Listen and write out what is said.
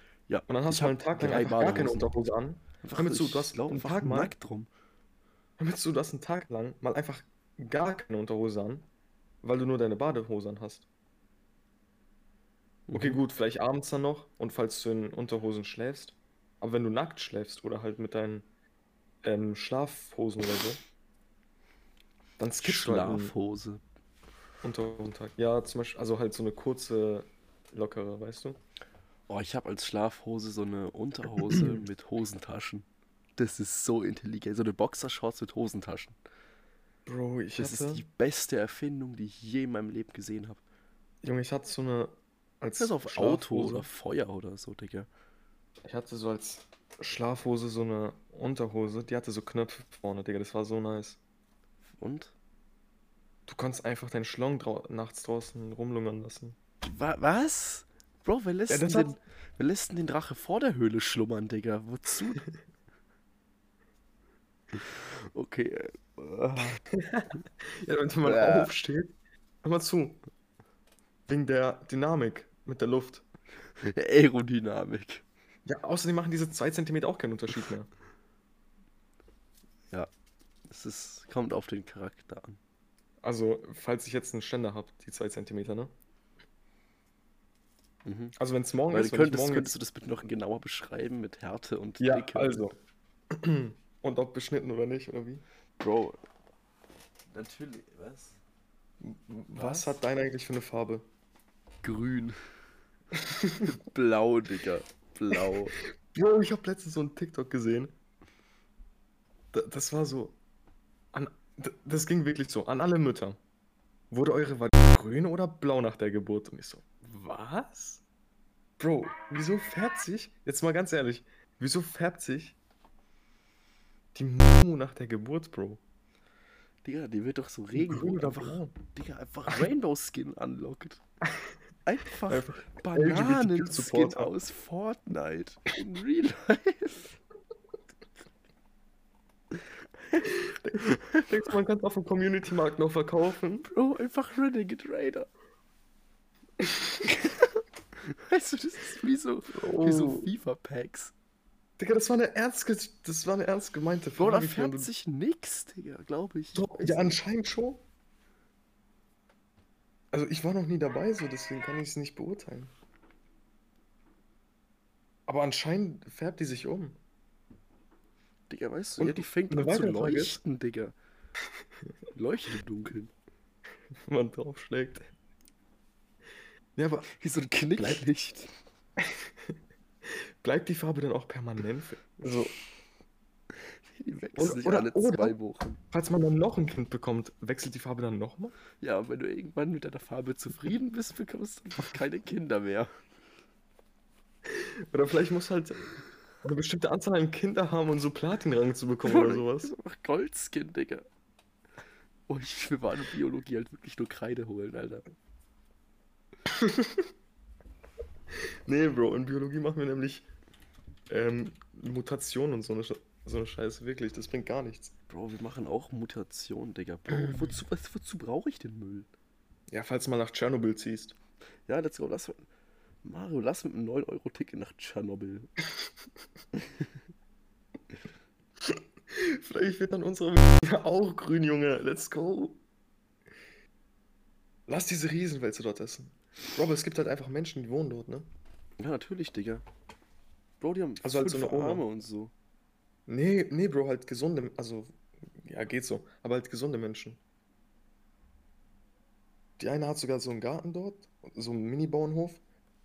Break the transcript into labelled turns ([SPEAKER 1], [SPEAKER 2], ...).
[SPEAKER 1] Ja.
[SPEAKER 2] Und dann hast
[SPEAKER 1] ich
[SPEAKER 2] du halt mal
[SPEAKER 1] hab
[SPEAKER 2] einen Tag lang
[SPEAKER 1] drei
[SPEAKER 2] einfach gar keine
[SPEAKER 1] Badehosen.
[SPEAKER 2] Unterhose an.
[SPEAKER 1] Einfach,
[SPEAKER 2] Hör mir zu,
[SPEAKER 1] ich
[SPEAKER 2] du hast
[SPEAKER 1] lauf
[SPEAKER 2] einen
[SPEAKER 1] einfach
[SPEAKER 2] Tag mal-
[SPEAKER 1] nackt rum.
[SPEAKER 2] Damit du das einen Tag lang mal einfach gar keine Unterhose an, weil du nur deine Badehose an hast. Okay,
[SPEAKER 1] Mhm.
[SPEAKER 2] gut, vielleicht abends dann noch und falls du in Unterhosen schläfst. Aber wenn du nackt schläfst oder halt mit deinen ähm, Schlafhosen oder so, dann skippst du halt einen
[SPEAKER 1] Schlafhose.
[SPEAKER 2] Unterhosentag. Ja, zum Beispiel, also halt so eine kurze, lockere, weißt du?
[SPEAKER 1] Oh, ich habe als Schlafhose so eine Unterhose mit Hosentaschen. Das ist so intelligent. So eine Boxershorts mit Hosentaschen.
[SPEAKER 2] Bro, ich
[SPEAKER 1] Das
[SPEAKER 2] hatte-
[SPEAKER 1] ist die beste Erfindung, die ich je in meinem Leben gesehen habe.
[SPEAKER 2] Junge, ich hatte so eine als
[SPEAKER 1] Das ist auf Auto
[SPEAKER 2] Schlafhose-
[SPEAKER 1] oder Feuer oder so, Digga.
[SPEAKER 2] Ich hatte so als Schlafhose so eine Unterhose, die hatte so Knöpfe vorne, Digga, das war so nice.
[SPEAKER 1] Und?
[SPEAKER 2] Du konntest einfach deinen Schlong drau nachts draußen rumlungern lassen.
[SPEAKER 1] Wa was? Bro, wer lässt,
[SPEAKER 2] Ja,
[SPEAKER 1] denn
[SPEAKER 2] das
[SPEAKER 1] den,
[SPEAKER 2] hat-
[SPEAKER 1] wer lässt denn den Drache vor der Höhle schlummern, Digga? Wozu? okay. äh,
[SPEAKER 2] Ja, wenn man
[SPEAKER 1] Bäh.
[SPEAKER 2] aufsteht, hör mal zu. Wegen der Dynamik mit der Luft.
[SPEAKER 1] Aerodynamik.
[SPEAKER 2] Ja, außerdem machen diese 2 cm auch keinen Unterschied mehr.
[SPEAKER 1] Es ist, kommt auf den Charakter an.
[SPEAKER 2] Also, falls ich jetzt einen Ständer habe, die 2 cm, ne?
[SPEAKER 1] Mhm.
[SPEAKER 2] Also, wenn es morgen
[SPEAKER 1] Weil du
[SPEAKER 2] ist, wenn ich
[SPEAKER 1] könntest,
[SPEAKER 2] morgen jetzt-
[SPEAKER 1] könntest du das bitte noch genauer beschreiben mit Härte und
[SPEAKER 2] Ja,
[SPEAKER 1] Dicke.
[SPEAKER 2] also. Und ob beschnitten oder nicht, oder wie?
[SPEAKER 1] Bro. Natürlich, was?
[SPEAKER 2] Was
[SPEAKER 1] Was?
[SPEAKER 2] hat dein eigentlich für eine Farbe?
[SPEAKER 1] Grün. Blau, Digga. Blau.
[SPEAKER 2] Bro, ich habe letztens so einen TikTok gesehen. Da, das war so. An, d- das ging wirklich so. An alle Mütter. Wurde eure Vagina grün oder blau nach der Geburt? Und ich so, was? Bro, wieso färbt sich, jetzt mal ganz ehrlich, wieso färbt sich die Mumu nach der Geburt, Bro?
[SPEAKER 1] Digga, die wird doch so
[SPEAKER 2] Grün
[SPEAKER 1] Regenbogen
[SPEAKER 2] oder
[SPEAKER 1] einfach.
[SPEAKER 2] blau?
[SPEAKER 1] Digga, einfach Rainbow Skin unlocked. Einfach
[SPEAKER 2] Einfach
[SPEAKER 1] Bananen-Skin
[SPEAKER 2] LGBTQ-Supporter.
[SPEAKER 1] aus Fortnite. In real life.
[SPEAKER 2] Denkst du, man kann es auf dem Community-Markt noch verkaufen?
[SPEAKER 1] Bro, einfach Renegade Raider. weißt du, das ist wie so, wie so
[SPEAKER 2] Oh.
[SPEAKER 1] FIFA-Packs.
[SPEAKER 2] Digga, das war eine ernst, ge- das war eine ernst gemeinte
[SPEAKER 1] Bro, da
[SPEAKER 2] die man
[SPEAKER 1] färbt sich nix, Digga, glaube ich.
[SPEAKER 2] Doch, ja, anscheinend schon. Also ich war noch nie dabei, so deswegen kann ich es nicht beurteilen. Aber anscheinend färbt die sich um.
[SPEAKER 1] Digga, weißt du,
[SPEAKER 2] Und
[SPEAKER 1] ja, die fängt
[SPEAKER 2] eine
[SPEAKER 1] an zu
[SPEAKER 2] weitere Frage ist-
[SPEAKER 1] leuchten, Digga. Leuchtet im Dunkeln.
[SPEAKER 2] Wenn man draufschlägt. Ja, aber
[SPEAKER 1] Wie so ein Knicklicht.
[SPEAKER 2] bleibt die Farbe dann auch permanent? fe- Also,
[SPEAKER 1] Die wechseln
[SPEAKER 2] Oder-
[SPEAKER 1] sich
[SPEAKER 2] oder-
[SPEAKER 1] alle
[SPEAKER 2] oder-
[SPEAKER 1] zwei Wochen.
[SPEAKER 2] falls man dann noch ein Kind bekommt, wechselt die Farbe dann nochmal?
[SPEAKER 1] Ja, und wenn du irgendwann mit deiner Farbe zufrieden bist, bekommst du keine Kinder mehr.
[SPEAKER 2] Oder vielleicht muss halt eine bestimmte Anzahl an Kinder haben, um so Platinrang zu bekommen oder sowas.
[SPEAKER 1] Ach, Goldskin, Digga. Oh, ich will mal an Biologie halt wirklich nur Kreide holen, Alter.
[SPEAKER 2] Nee, Bro, in Biologie machen wir nämlich ähm, Mutationen und so eine, Sch- so eine Scheiße. Wirklich, das bringt gar nichts.
[SPEAKER 1] Bro, wir machen auch Mutationen, Digga. Bro, wozu, was, wozu brauche ich den Müll?
[SPEAKER 2] Ja, falls du mal nach Tschernobyl ziehst.
[SPEAKER 1] Ja, let's go, lass. Mario, lass mit einem 9-Euro-Ticket nach Tschernobyl.
[SPEAKER 2] Vielleicht wird dann unsere ja, auch grün, Junge. Let's go. Lass diese Riesenwälze dort essen. Robert, es gibt halt einfach Menschen, die wohnen dort, ne?
[SPEAKER 1] Ja, natürlich, Digga. Bro, die haben
[SPEAKER 2] Also halt so
[SPEAKER 1] fünf
[SPEAKER 2] eine Oma.
[SPEAKER 1] Arme und so.
[SPEAKER 2] Nee, nee, Bro, halt gesunde, also, ja, geht so, aber halt gesunde Menschen. Die eine hat sogar so einen Garten dort, so einen Mini-Bauernhof,